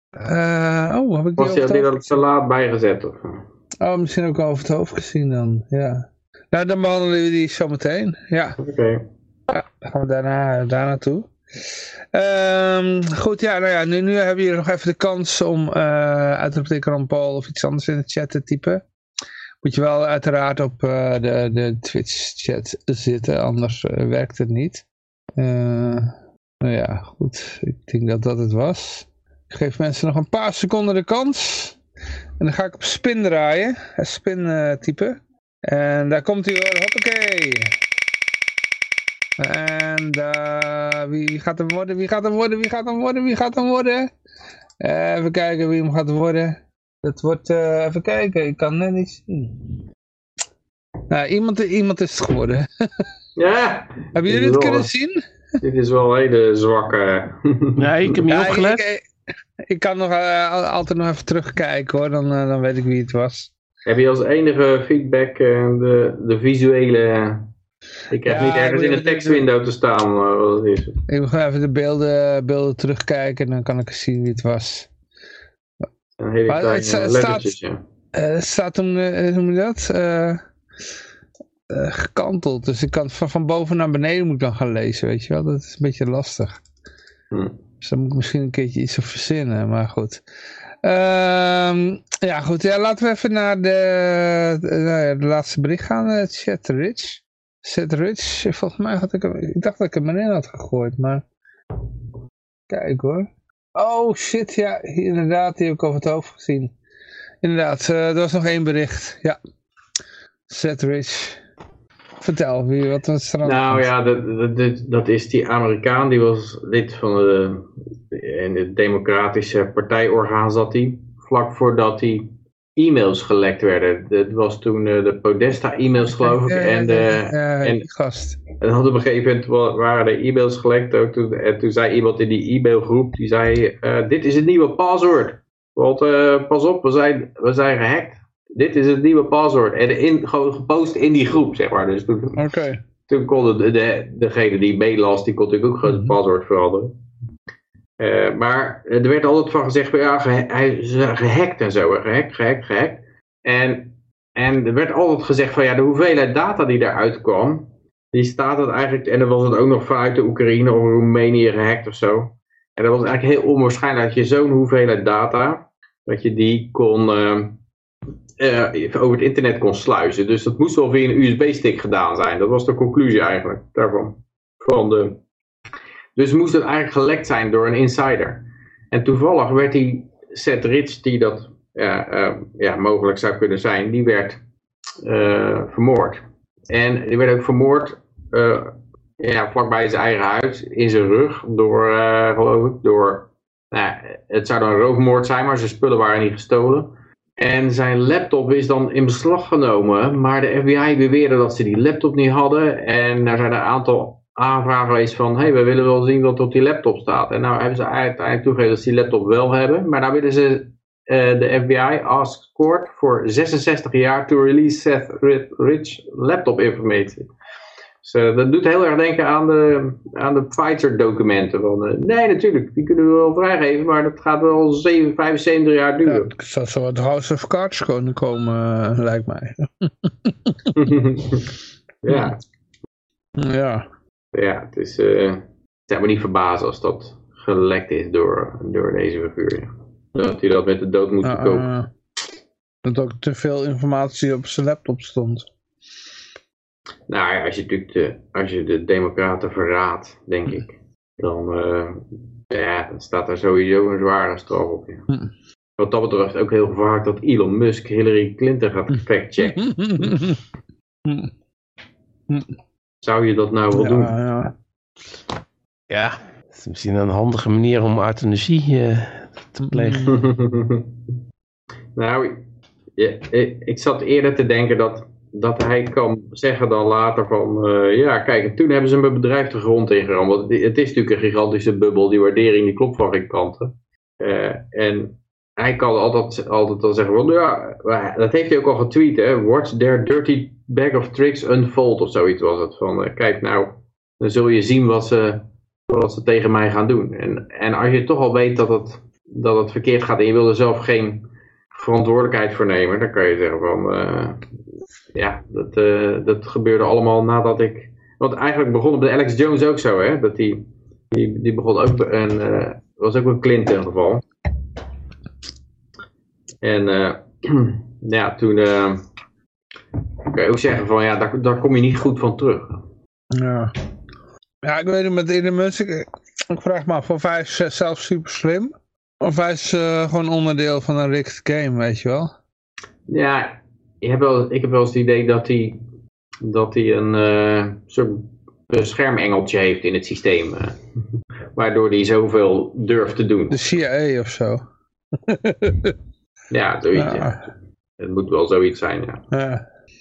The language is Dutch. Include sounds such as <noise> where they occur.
Uh, oh, heb ik die Was die te laat bijgezet? Of? Oh, misschien ook al over het hoofd gezien dan. Ja. Nou, dan behandelen we die zo meteen. Ja. Oké. Okay. Ja, dan gaan we daarna, daar naartoe. Um, goed, ja, nou ja, nu, nu hebben jullie nog even de kans om uh, uitroepteken Paul of iets anders in de chat te typen. Moet je wel uiteraard op uh, de, de Twitch chat zitten, anders uh, werkt het niet. Uh, nou ja, goed, ik denk dat dat het was. Ik geef mensen nog een paar seconden de kans. En dan ga ik op spin draaien, spin typen. En daar komt hij weer, hoppakee. En wie gaat hem worden, wie gaat hem worden, wie gaat hem worden, wie gaat hem worden? Even kijken wie hem gaat worden. Het wordt, uh, even kijken, ik kan net niet zien. Nou, iemand, iemand is het geworden. <laughs> ja. Hebben jullie het kunnen zien? Dit is wel een hele zwakke... nee, <laughs> ik heb niet ja, opgelet. Ik, kan nog, altijd nog even terugkijken hoor, dan, dan weet ik wie het was. Heb je als enige feedback de, de visuele ik heb niet ergens in een tekstwindow te staan. Wat is het? Ik moet even de beelden, beelden terugkijken en dan kan ik zien wie het was. Een hele maar kleine het staat, ja. Uh, staat uh, hoe je dat? Uh, gekanteld. Dus ik kan van, van boven naar beneden moet ik dan gaan lezen, weet je wel. Dat is een beetje lastig. Hm. Dus dan moet ik misschien een keertje iets op verzinnen, maar goed. Uh, ja, goed. Ja, laten we even naar de, de, de laatste bericht gaan. Chat Rich. Seth Rich, volgens mij had ik hem, ik dacht dat ik hem erin had gegooid, maar kijk hoor. Oh shit, ja, inderdaad, die heb ik over het hoofd gezien. Inderdaad, uh, er was nog één bericht, ja. Seth Rich. Vertel, wie, wat was er aan Nou ja, dat, dat, dat, is die Amerikaan, die was lid van de, in het democratische partijorgaan zat hij. Vlak voordat hij e-mails gelekt werden. Dat was toen uh, de Podesta-e-mails geloof ik. en de, en, gast. En op een gegeven moment waren de e-mails gelekt. Ook toen, en toen zei iemand in die e-mailgroep, die zei, uh, dit is het nieuwe paswoord. Want pas op, we zijn, we zijn gehackt. Dit is het nieuwe paswoord. En in, gewoon gepost in die groep, zeg maar. Dus toen, okay. toen kon de, de, degene die meelas, die kon natuurlijk ook gewoon het mhm. paswoord veranderen. Uh, maar er werd altijd van gezegd, ja, hij is gehackt en zo, gehackt, gehackt, gehackt. En, en er werd altijd gezegd van, ja, de hoeveelheid data die daaruit kwam, die staat het eigenlijk, en dan was het ook nog vanuit de Oekraïne of Roemenië gehackt of zo. En dat was eigenlijk heel onwaarschijnlijk dat je zo'n hoeveelheid data, dat je die kon, uh, over het internet kon sluizen. Dus dat moest wel via een USB-stick gedaan zijn. Dat was de conclusie eigenlijk daarvan. Van de dus moest het eigenlijk gelekt zijn door een insider. En toevallig werd die Seth Rich, die dat uh, ja, mogelijk zou kunnen zijn, die werd uh, vermoord. En die werd ook vermoord ja, vlakbij zijn eigen huis, in zijn rug, door, geloof ik, door, nou, het zou dan een roofmoord zijn, maar zijn spullen waren niet gestolen. En zijn laptop is dan in beslag genomen, maar de FBI beweerde dat ze die laptop niet hadden. En daar zijn een aantal aanvraag geweest van, hey, we willen wel zien wat op die laptop staat. En nou hebben ze uiteindelijk toegegeven dat ze die laptop wel hebben, maar nou willen ze uh, de FBI ask court voor 66 jaar to release Seth Rich laptop information. Dus uh, dat doet heel erg denken aan de, aan de Pfizer documenten. Van, uh, nee, natuurlijk, die kunnen we wel vrijgeven, maar dat gaat wel 7, 75 jaar duren. Ja, het zou zo het House of Cards kunnen komen, lijkt mij. <laughs> <laughs> ja. Ja ja, het is, uh, het zou me niet verbazen als dat gelekt is door, door deze figuur. Dat hij dat met de dood moet. Uh, dat ook te veel informatie op zijn laptop stond. Nou ja, als je natuurlijk de, als je de democraten verraadt, denk ik, dan, uh, ja, dan staat er sowieso een zware straf op. Ja. Hm. wat dat betreft ook heel vaak dat Elon Musk Hillary Clinton gaat factchecken. <laughs> Zou je dat nou wel doen? Ja, ja. het is misschien een handige manier om euthanasie uh, te plegen. <laughs> nou, ja, ik zat eerder te denken dat, dat hij kan zeggen dan later van... Uh, ja, kijk, toen hebben ze mijn bedrijf de grond ingeramd. Want het is natuurlijk een gigantische bubbel, die waardering die klopt van geen kanten. Uh, en hij kan altijd, altijd dan zeggen, van, ja, dat heeft hij ook al getweet, hè. Watch their dirty bag of tricks unfold of zoiets was het. Van, uh, kijk nou, dan zul je zien wat ze, wat ze tegen mij gaan doen. En, en als je toch al weet dat het, dat het verkeerd gaat en je wil er zelf geen verantwoordelijkheid voor nemen, dan kan je zeggen van, uh, ja, dat, uh, dat gebeurde allemaal nadat ik, want eigenlijk begon het bij Alex Jones ook zo, hè, dat die, die, die begon ook, en was ook een Clinton geval. En uh, <clears throat> ja, toen kan je ook zeggen van ja, daar, daar kom je niet goed van terug. Ja, ja ik weet het met Elon Musk, ik, ik vraag me af of hij is zelf super slim. Of hij is uh, gewoon onderdeel van een rigged game, weet je wel. Ja, ik heb wel, ik heb wel eens het idee dat hij, dat hij een soort beschermengeltje heeft in het systeem. <laughs> waardoor hij zoveel durft te doen. De CIA of zo. <laughs> Ja, zoiets. Ja. Het moet wel zoiets zijn, ja. Ja,